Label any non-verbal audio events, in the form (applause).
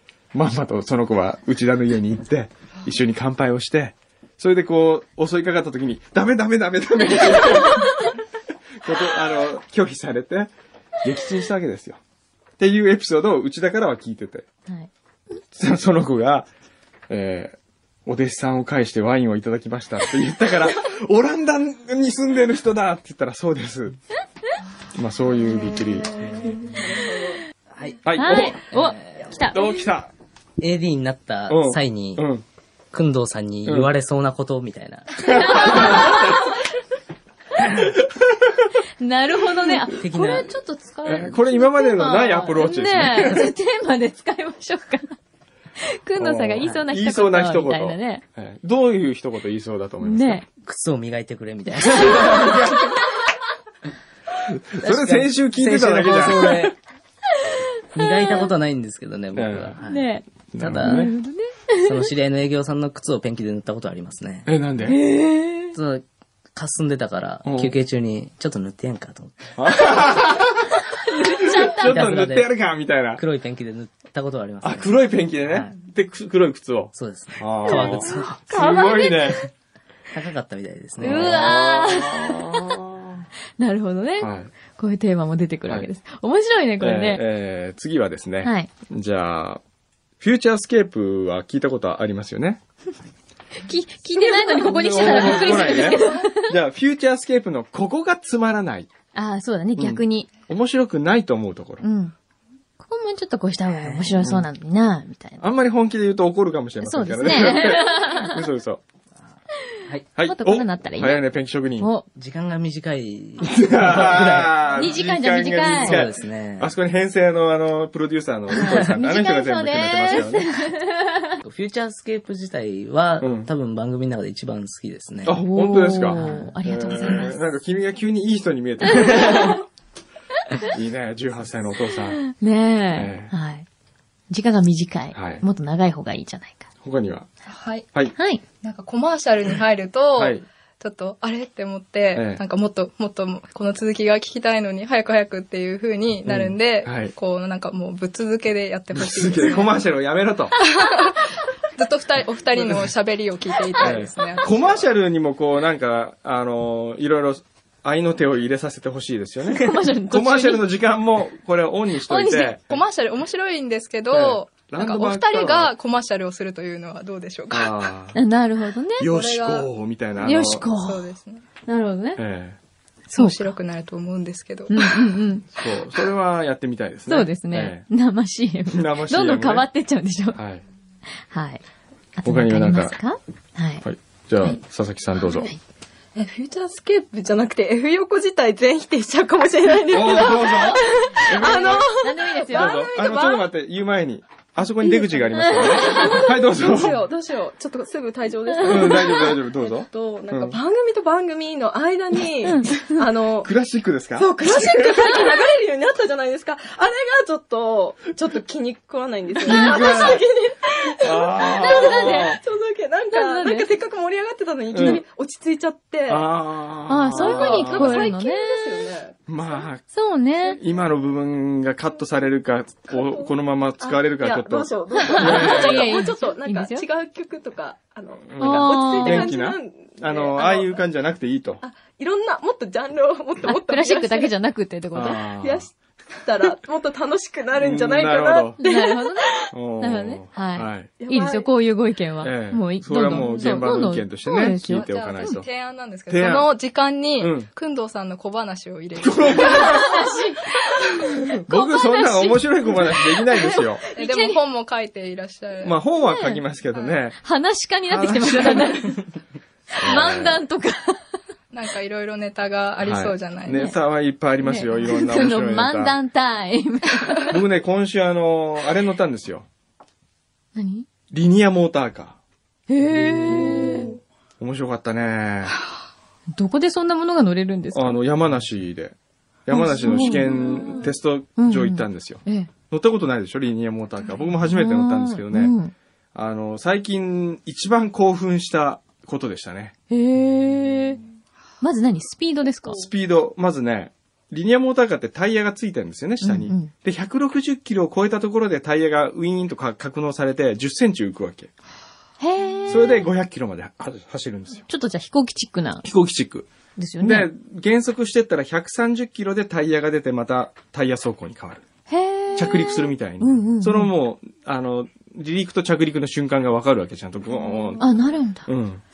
まんまとその子は内田の家に行って、一緒に乾杯をして、それでこう、襲いかかった時に、ダメダメダメダメって言ってこと、あの、拒否されて、撃沈したわけですよ。っていうエピソードを内田からは聞いてて。はい。そ (laughs) その子が、えーお弟子さんを介してワインをいただきましたって言ったから、 (laughs) オランダに住んでる人だって言ったらそうです。 (laughs) まあそういうびっくり。はい。はい、はい。お、来た。お、どう来た AD になったうん際にう、ん。くんどうさんに言われそうなことみたいな。なるほどね。あ、的なこれちょっと使ええる。これ今までのないアプローチですね。ねえテ (laughs) ーマで使いましょうか。くんのさんが言いそうな一言。言いそうな一言みたいなね。えーどういう一言言いそうだと思いますかね靴を磨いてくれみたいな。それ先週 (laughs) 聞いてただけじ先週のゃ放送ん。で磨いたことないんですけどね、僕は。え。はいねたなるほどだね、その知り合いの営業さんの靴をペンキで塗ったことありますね。え、なんでちょっと、かすんでたからうん、休憩中に、ちょっと塗ってやんかと思って。ちょっと塗ってやるかみたいな。黒いペンキで塗ったことはありますあ、ね。黒いペンキではねい。で、く黒い靴を。そうですね。あー革靴。すごいね。高かったみたいですえ。うね。わー。 (laughs) なるほどね。はいこういうテーマも出てくるわけです。面白いね、これえーね。えー次はですね。はい。じゃあ、フューチャースケープは聞いたことありますよね。き、聞いてないのにここに来てたらびっくりする (laughs) んですけど。おー来ないねじゃあ、フューチャースケープのここがつまらない。ああ、そうだね、逆に。面白くないと思うところう。ん。ここもちょっとこうした方が面白そうなのにな、みたいな。あんまり本気で言うと怒るかもしれませそん (laughs) うでかすらね。ね。嘘嘘。はい。はい。もっとこんなのあったらいいお早いね、ペンキ職人。 (laughs) お、時間が短い。あー二時間じゃ短い時間がそうですね。あそこに編成のあの、プロデューサーの小井さん、 (laughs) あの人が全部決めてますからね。フューチャースケープ自体は、うん多分番組の中で一番好きですね。あ、本当ですか。おーありがとうございます。えーなんか君が急にいい人に見え (laughs) てる。いいね、18歳のお父さ (laughs) ん。ねえ。はい。時間が短いはい。もっと長い方がいいじゃないか。他には。はい。はい。はい。なんかコマーシャルに入ると、はい。ちょっと、あれって思っええて、なんかもっと、もっと、この続きが聞きたいのに、早く早くっていう風になるんでうんはい、こう、なんかもうぶっ続けでやってほしい続でけすてね。コマーシャルをやめろと。ずっと二人、お二人の喋りを聞いていたいです (laughs) ね。コマーシャルにもこう、なんか、あのーいろいろ、愛の手を入れさせてほしいですよね。コマーシャルの時間も、これオンにしといて。コマーシャル面白いんですけえど、えなんかお二人がコマーシャルをするというのはどうでしょうあか。あ。 (laughs) なるほどね。よしこう、みたいな。あのよし。こそう。うですね。なるほどね。ええそう面か。白くなると思うんですけど。うんうんうん。そう。それはやってみたいですね。そうですね。え生生 CM。CM ねどんどん変わってっちゃうんでしょえ。はい。はい。あと他には何かあなりんかますかはい。はい。じゃあ、佐々木さんどうぞ。はいえ、フューチャースケープじゃなくて F 横自体全否定しちゃうかもしれないんですけおど、ーどうぞ。あの、何でもいいですよど。うぞ。あの、ちょっと待って、言う前に。あそこに出口がありますからね。はい、どうぞ。どうしよう、どうしよう。ちょっとすぐ退場ですけうど。ん、大丈夫、大丈夫、どうぞ。と、なんか番組と番組の間に、あの、クラシックですかそう、クラシック最近流れるようになったじゃないですか。あれがちょっと、ちょっと気に食わないんですよね。私的に。あちょっとだけ、なんなか、んでなんかせっかく盛り上がってたのにいきなり落ち着いちゃって。ーあああ、そういう風に聞こえるのね。ですよね。まあ、 (laughs) そうね。今の部分がカットされるか、ここのまま使われるか、ちょっいやどうとし。よう、どうしよう。もうちょっと、いないんかです違よう曲とか、あの、うん落ち着いた感じな元んで。あの、ああいう感じじゃなくていいと。あ、いろんな、もっとジャンルをもっとあもっとクラシックだけじじゃなくてってことなあー増やしたら、もっと楽しくなるんじゃないかうんなるって。るほどね。ほどなるほどねはいはい。いいですよ、こういうご意見は。ええもうい、それはもうどんどん現場の意見としてねそうですよ聞いておかないとじゃあ提案なんですけ提ど、案この時間にうん、くんどうさんの小話を入れる。僕そんな面白い小話できないで (laughs) すよ。えでも本も書いていらっしゃる。まあ本は書きますけどね。話し家になってきてますからね。漫談とか。なんかいろいろネタがありそうじゃないはいでネすか。タはいっぱいありますよ。いろんな面白いネタ。漫談タイム。 (laughs) 僕ね、今週あの、あれ乗ったんですよ。何リニアモーターカへえ。ー。面白かったね。どこでそんなものが乗れるんですかあの、山梨で。山梨の試験テスト場行ったんですよ。ええ。乗ったことないでしょリニアモーターカー。僕も初めて乗ったんですけどうね。ん。あの、最近一番興奮したことでしたね。へえ。まず何スピードですかスピード。まずね、リニアモーターカーってタイヤがついてるんですよね、下に。うんうんで、160キロを超えたところでタイヤがウィーンとか格納されて10センチ浮くわけ。へえ。それで500キロまでは走るんですよ。ちょっとじゃあ飛行機チックな、飛行機チック。ですよねで。、減速してったら130キロでタイヤが出てまたタイヤ走行に変わる。へえ。着陸するみたいに。うんうんうんそのもう、あの、離陸と着陸の瞬間がわかるわけ、ちゃんと。ゴーン。あ、なるんだ。うん。